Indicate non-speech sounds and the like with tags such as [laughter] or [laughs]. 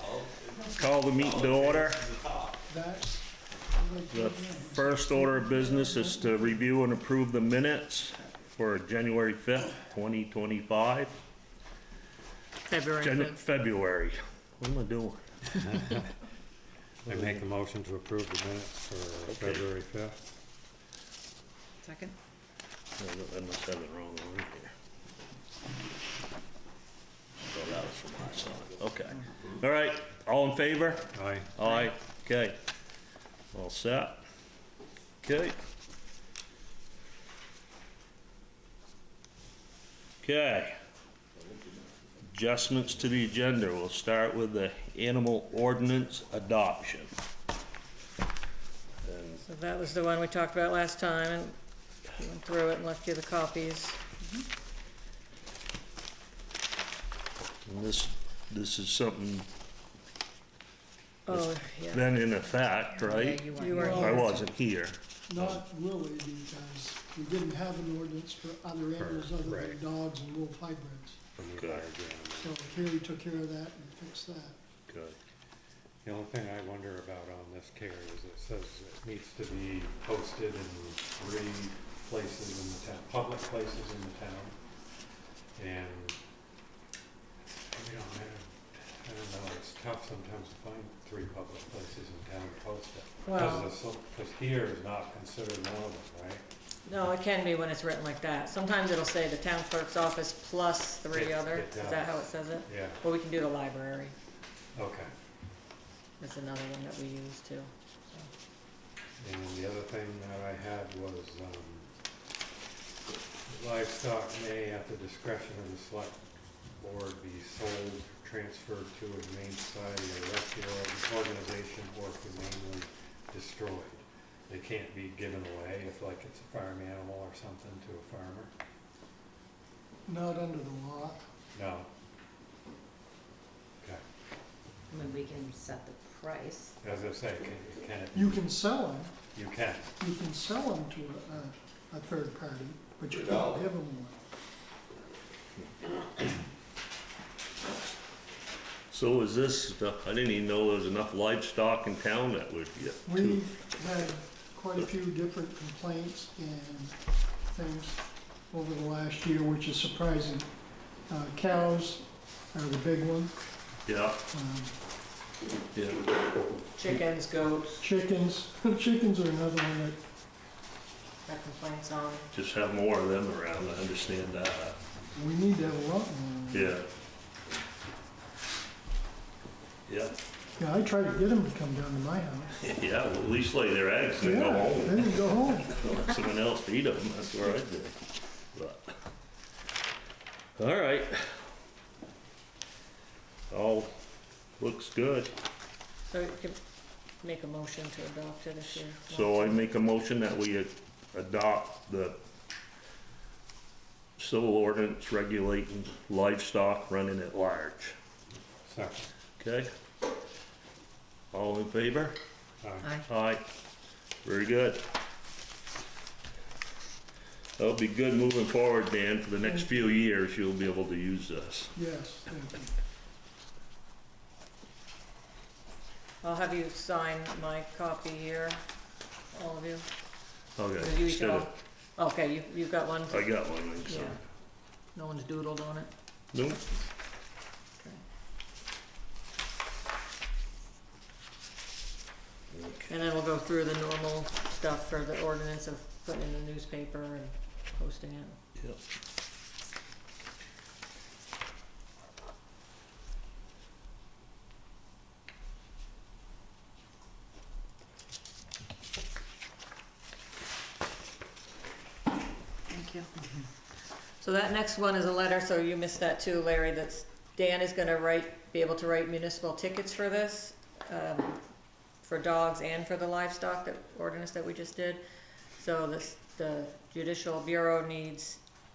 Call the meeting to order. The first order of business is to review and approve the minutes for January 5th, 2025. February Jan- 5th. February. What am I doing? I make a motion to approve the minutes for February fifth. Second? I I must have it wrong on here. So that was from last time. Okay. All right, all in favor? Aye. Aye, okay. All set? Okay. Okay. Adjustments to the agenda, we'll start with the animal ordinance adoption. So that was the one we talked about last time and we went through it and left you the copies. And this, this is something Oh, yeah. been in effect, right? You were I here. wasn't here. Not really, because we didn't have an ordinance for other animals other than right. dogs and wolf hybrids. And we Good. hired Jan. So Kerry took care of that and fixed that. Good. The only thing I wonder about on this, Carrie, is it says it needs to be posted in three places in the town, public places in the town. And we don't have, I don't know, it's tough sometimes to find three public places in town to post it. Well- Because here is not considered one of them, right? No, it can be when it's written like that. Sometimes it'll say the town clerk's office plus three It- other. it Is that does. how it says it? Yeah, Well, we can do the library. okay. That's another one that we use too. And the other thing that I had was, um, livestock may, at the discretion of the select board, be sold, transferred to a humane society or rescue organization, or humanely destroyed. They can't be given away if like it's a farm animal or something to a farmer. Not under the law. No. Okay, I mean, we can set the price. as I say, can, can, it- You can sell them, you can, you can sell them to a, a third party, but you can't give them one. So is this, I didn't even know there was enough livestock in town that would get two. We've had quite a few different complaints and things over the last year, which is surprising. Uh, cows are the big one, Yeah, um, yeah. Chickens, goats, chickens, [laughs] chickens are another one that that complaints on. Just have more of them around, I understand that, We need to have a lot more. yeah. Yeah, [laughs] Yeah, I try to get them to come down to my house. yeah, well, at least lay their eggs and then go Yeah, home, Then you go home. let someone else feed them, that's what I do. But, all right. All looks good, So you can make a motion to adopt it if you want. so I make a motion that we adopt the civil ordinance regulating livestock running at large, so, okay? All in favor? uh, Aye. Aye. Very good. That'll be good moving forward, Dan. For the next few years, you'll be able to use this. Yes, thank you. I'll have you sign my copy here, all of you. Or Okay. you each instead of- all- Okay, you, you've got one? I got one, I'm Yeah. sorry. No one's doodled on it? Nope. And then we'll go through the normal stuff for the ordinance of putting in the newspaper and posting it. Yep. Thank you. So that next one is a letter, so you missed that too, Larry, that's, Dan is gonna write, be able to write municipal tickets for this, um, for dogs and for the livestock, that ordinance that we just did. So this, the judicial bureau needs